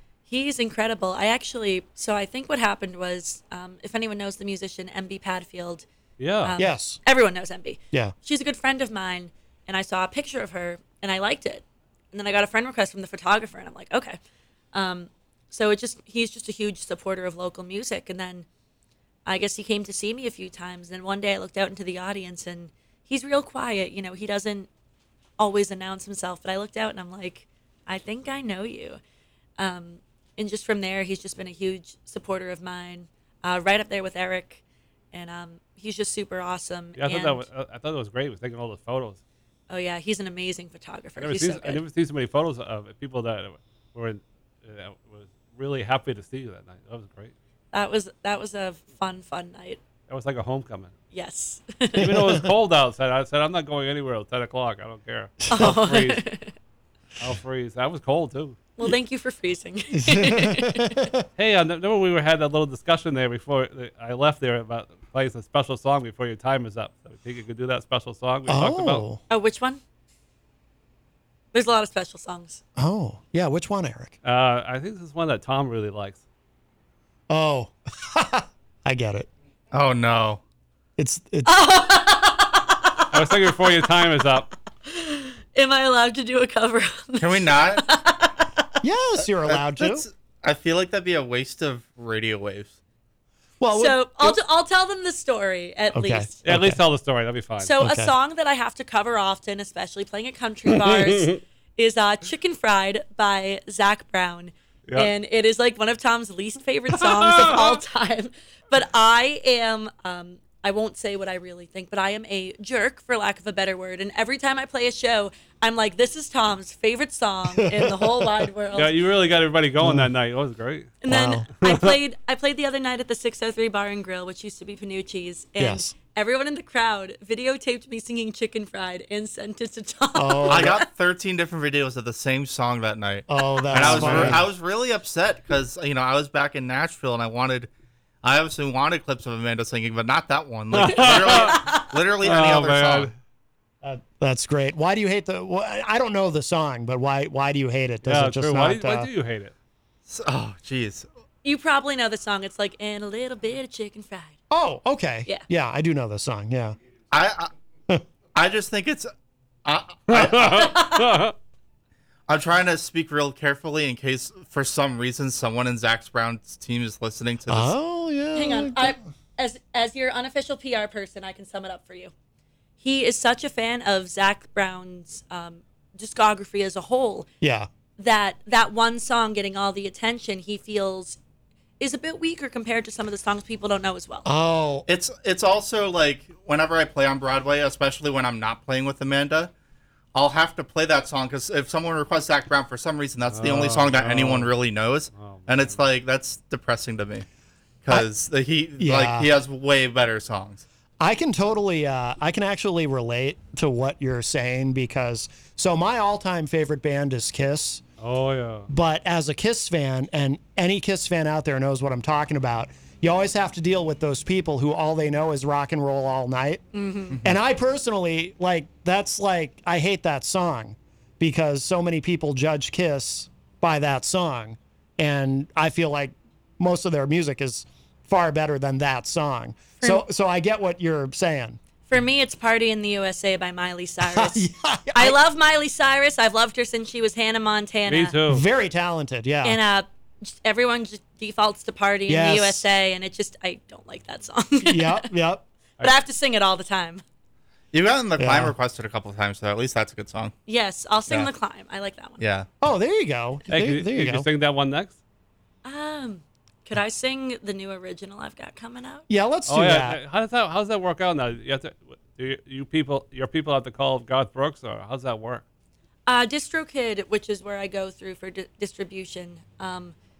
He's incredible. I actually, so I think what happened was, um, if anyone knows the musician MB Padfield, Yeah. Oh, yes, Um, everyone knows MB. yeah, She's a good friend of mine, and I saw a picture of her, and I liked it. And then I got a friend request from the photographer, and I'm like, okay. Um, so it just he's just a huge supporter of local music. And then I guess he came to see me a few times. And then one day I looked out into the audience, and he's real quiet. You know, he doesn't always announce himself. But I looked out, and I'm like, I think I know you. Um, and just from there, he's just been a huge supporter of mine, uh, right up there with Eric. And um, he's just super awesome. Yeah, I thought that And- was, uh, I- I thought that was great. Was taking all the photos. Oh yeah, he's an amazing photographer. I never, He's seen, so I good. never seen so many photos of people that were in, uh, was really happy to see you that night. That was great. That was that was a fun fun night. That was like a homecoming. Yes. Even though it was cold outside, I said I'm not going anywhere till ten o'clock. I don't care. Oh. I'll freeze. I'll freeze. That was cold too. well, thank you for freezing. Hey, I remember we were had that little discussion there before the- I left there about playing a special song before your time is up. So I think you could do that special song we talked about. Oh, oh, which one? There's a lot of special songs. oh, yeah. Which one, Eric? Uh, I think this is one that Tom really likes. Oh, I get it. Oh no. It's it's I was thinking before your time is up. Am I allowed to do a cover? on Can we not? yes, you're allowed to. That's- I feel like that'd be a waste of radio waves. Well, this? so, so I'll, t- I'll tell them the story at Okay. least. Yeah, at Okay. least tell the story. That'd be fine. So Okay. a song that I have to cover often, especially playing at country bars, is uh, "Chicken Fried" by Zach Brown, Yeah. and it is like one of Tom's least favorite songs of all time. But I am. Um, I won't say what I really think, but I am a jerk, for lack of a better word. And every time I play a show, I'm like, "This is Tom's favorite song in the whole wide world." yeah, you really got everybody going Mm. that night. It was great. And Wow. then I played I played the other night at the 603 Bar and Grill, which used to be Panucci's, and Yes. everyone in the crowd videotaped me singing Chicken Fried and sent it to Tom. I got 13 different videos of the same song that night. oh, that's and I was funny. re- I was really upset because you know I was back in Nashville and I wanted I obviously wanted clips of Amanda singing, but not that one. Like literally, literally any Oh, other man. song. Uh, That's great. Why do you hate the? Well, I don't know the song, but why why do you hate it? Does Yeah, it just true. not? why, do, why uh, do you hate it? So- oh jeez. you probably know the song. It's like and a little bit of chicken fried. Oh, okay. Yeah. yeah, I do know the song. Yeah, I, I I just think it's I, I I'm trying to speak real carefully in case for some reason someone in Zach Brown's team is listening to this. Oh yeah. Hang on, I, as as your unofficial PR person, I can sum it up for you. He is such a fan of Zach Brown's um, discography as a whole yeah. that that one song getting all the attention he feels is a bit weaker compared to some of the songs people don't know as well. Oh, It's it's also like whenever I play on Broadway, especially when I'm not playing with Amanda, I'll have to play that song because if someone requests Zach Brown for some reason, that's the Oh, Oh, only song that anyone really knows, and it's like that's depressing to me because he Yeah. like he has way better songs. I can totally. Uh, I can actually relate to what you're saying because so my all-time favorite band is Kiss. Oh yeah. But as a Kiss fan, and any Kiss fan out there knows what I'm talking about, you always have to deal with those people who all they know is rock and roll all night. And I personally, like, that's like, I hate that song because so many people judge Kiss by that song. And I feel like most of their music is far better than that song. So, so I get what you're saying. For me, it's "Party in the USA" by Miley Cyrus. I love Miley Cyrus. I've loved her since she was Hannah Montana. Me too. Very talented, yeah. And uh, just, everyone just defaults to "Party in Yes. the USA," and it just I don't like that song. yep, yep. but I have to sing it all the time. You've gotten the climb Yeah. requested a couple of times, so at least that's a good song. Yes, I'll sing Yeah. "The Climb." I like that one. Yeah. Oh, there you go. Hey, there, could you, there could you you go. sing that one next? Um, could I sing the new original I've got coming out? yeah, let's do oh yeah. that. How does that How does that work out now? You have to. Do you, you people, your people have to call Garth Brooks, or how's that work? Uh, DistroKid, which is where I go through for di- distribution, um,